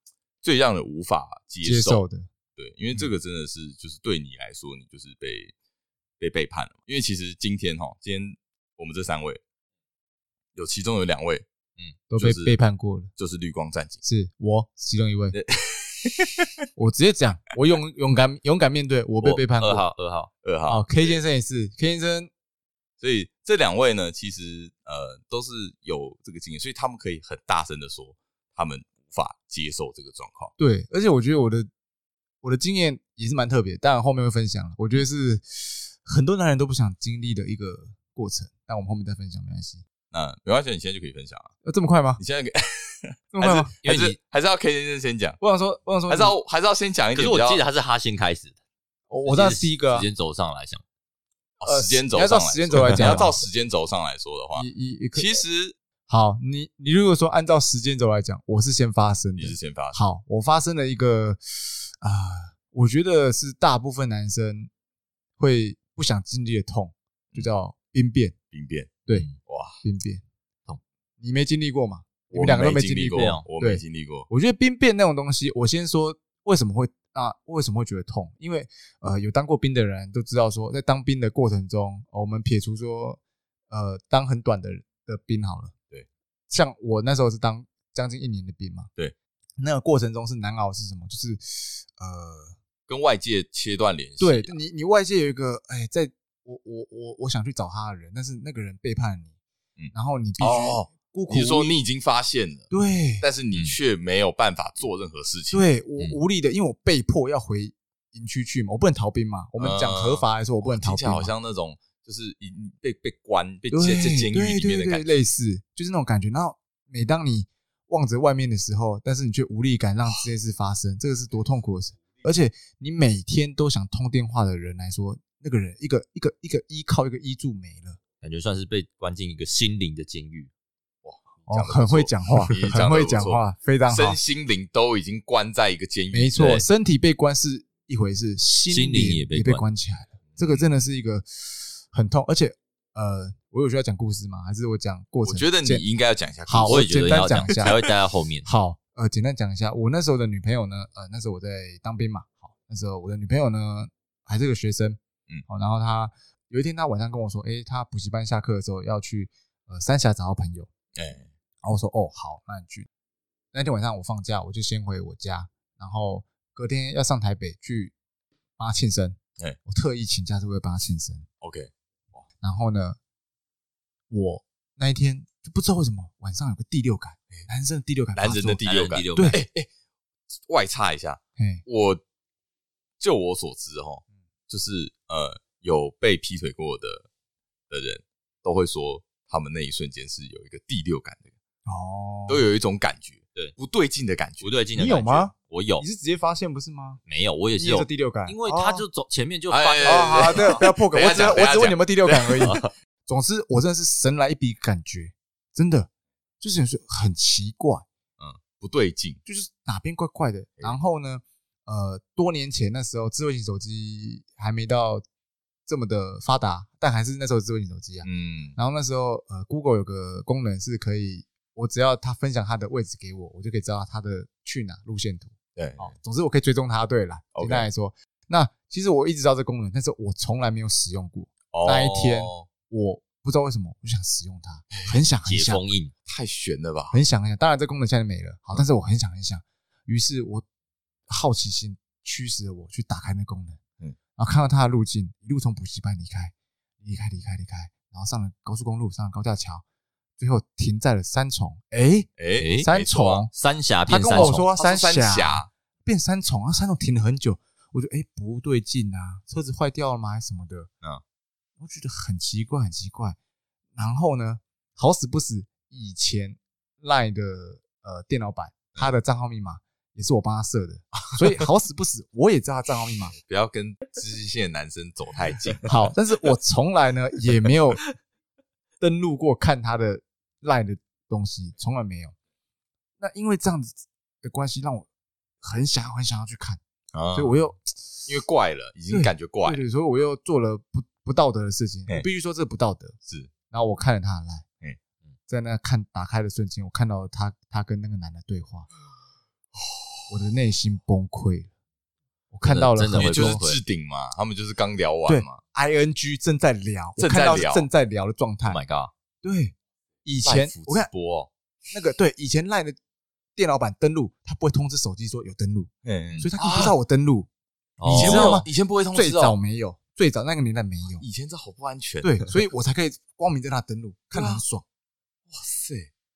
最让人无法接接受受的，对，嗯因为这个真的是就是对你来说，你就是被被背叛了嘛。因为其实今天哈，今天我们这三位有其中有两位都被就是背叛过了。就是绿光战警，是我其中一位， 我直接讲，我勇勇敢勇敢面对，我被背叛过呃二。号，二号，二号好，K 先生也是，K 先生所以这两位呢，其实呃都是有这个经验，所以他们可以很大声的说，他们无法接受这个状况。对，而且我觉得我的我的经验也是蛮特别，但后面会分享。我觉得是很多男人都不想经历的一个过程，但我们后面再分享没关系。那没关系，你现在就可以分享啊。要这么快吗你？现在可以这么快还是吗？因还为是你嗯还是要 K 先生先讲，我想说，我想说，还是要还是要先讲一可是点比我较。记得他是他先开始的，我我当然是第一个啊时，间轴上来讲，呃时间轴你要上照来说，时间轴来讲 你要哦照时间轴上来说的话，一一一个其实好，你你如果说按照时间轴来讲，我是先发生的你，是先发生，好，我发生了一个啊、我觉得是大部分男生会不想经历的痛，就叫兵变。兵变，对，嗯哇，兵变痛，你没经历过吗？你我们两个都没经历过。对啊我对没经历过，我觉得兵变那种东西，我先说为什么会啊，为什么会觉得痛？因为呃，有当过兵的人都知道说，在当兵的过程中，呃我们撇除说呃当很短的的兵好了，对，像我那时候是当将近一年的兵嘛，对，那个过程中是难熬是什么？就是呃，跟外界切断联系，对你你外界有一个哎，在我我我我想去找他的人，但是那个人背叛你，嗯然后你必须哦孤苦无你是说依你已经发现了，对但是你嗯却没有办法做任何事情，对我嗯无力的，因为我被迫要回营区去嘛，我不能逃兵嘛。我们讲合法来说，我不能逃呃哦听起兵来嘛，好像那种就是已经被被关被对监在监狱对里面对的对，感觉，类似就是那种感觉。然后每当你望着外面的时候，但是你却无力感让这件事发生，这个是多痛苦的事。而且你每天都想通电话的人来说，那个人一个一个一个依靠一个依柱没了，感觉算是被关进一个心灵的监狱。哦，讲得不错很会讲话，你很会讲话，非常好身，心灵都已经关在一个监狱，没错。对身体被关是一回事，心心灵灵也被也被关关起来了。这个真的是一个很痛，而且呃，我有需要讲故事吗？还是我讲过程？我觉得你简应该要讲一下故事，好我也觉简得单要讲一下才会带到后 面。好，呃，简单讲一下，我那时候的女朋友呢，呃，那时候我在当兵嘛，好，那时候我的女朋友呢还是个学生，嗯好，然后她有一天她晚上跟我说，诶，她补习班下课的时候要去呃三峡找她朋友，哎，然后我说哦好，那你去。那天晚上我放假，我就先回我家，然后隔天要上台北去帮她庆生，哎我特意请假是为了帮她庆生。 OK，然后呢，我那一天就不知道为什么晚上有个第六感，男生的第六感发男作，人的第六感，男人第六对，感哎哎、外插一下，嘿，我就我所知哦，嗯就是呃，有被劈腿过的的人都会说，他们那一瞬间是有一个第六感的，哦，都有一种感觉，对不对劲的感觉，不对劲的你有感觉吗？我有你，是直接发现不是吗？没有，我也你是有有这，第六感，因为他哦就走前面就哎翻哎哦，好好，哎对，不要破梗，等一我下只要讲我只问你有没有第六感而已等一下。总之，我真的是神来一笔感觉，真的就是有时候很奇怪，不对劲，就是哪边怪怪的。然后呢，呃，多年前那时候智慧型手机还没到这么的发达，但还是那时候智慧型手机啊。嗯，然后那时候呃，Google 有个功能是可以，我只要他分享他的位置给我，我就可以知道他的去哪路线图。对，哦，总之我可以追踪他。对了， OK 简单来说，那其实我一直知道这功能，但是我从来没有使用过。哦那一天我不知道为什么，我就想使用它，很想很解想封印，太悬了吧？很想很想。当然这功能现在没了，好，但是我很想很想。于是我好奇心驱使了我去打开那功能，嗯，然后看到它的路径，一路从补习班离开，离开离开离开，然后上了高速公路，上了高架桥，最后停在了三重。哎，哎、三没错啊重三峡他变跟三我重，说他说三三峡峡变三重，然后三重停了很久，我觉得哎、诶不对劲啊，车子坏掉了吗？还是什么的？嗯，我觉得很奇怪，很奇怪。然后呢，好死不死，以前赖的呃电脑版，他的账号密码也是我帮他设的，所以好死不死，我也知道他账号密码。不要跟知识线的男生走太 近，好，但是我从来呢也没有 登录过看他的赖的东西，从来没有。那因为这样子的关系，让我很想要很想要去看，嗯啊所以我又因为怪了，已经对感觉怪对了，对，所以我又做了不不道德的事情，哎我必须说这不道德。是然后我看了他的赖，哎嗯，在那看打开的瞬间，我看到他他跟那个男的对话，我的内心崩溃了。我看到了哦真的很也会就是多置顶嘛，他们就是刚聊对完嘛。 ing 正在聊，我正在看到是聊正在聊的状态 Oh。my god！对，以以前我看播哦，那个对以前赖的电脑版登录，他不会通知手机说有登录，嗯，所以他根本不知道我登录。以前哦知道吗以前不会通最知早哦，没有，最早那个年代没有。以前这好不安全。 对，所以我才可以光明正大登录，看得对很啊爽。哇塞，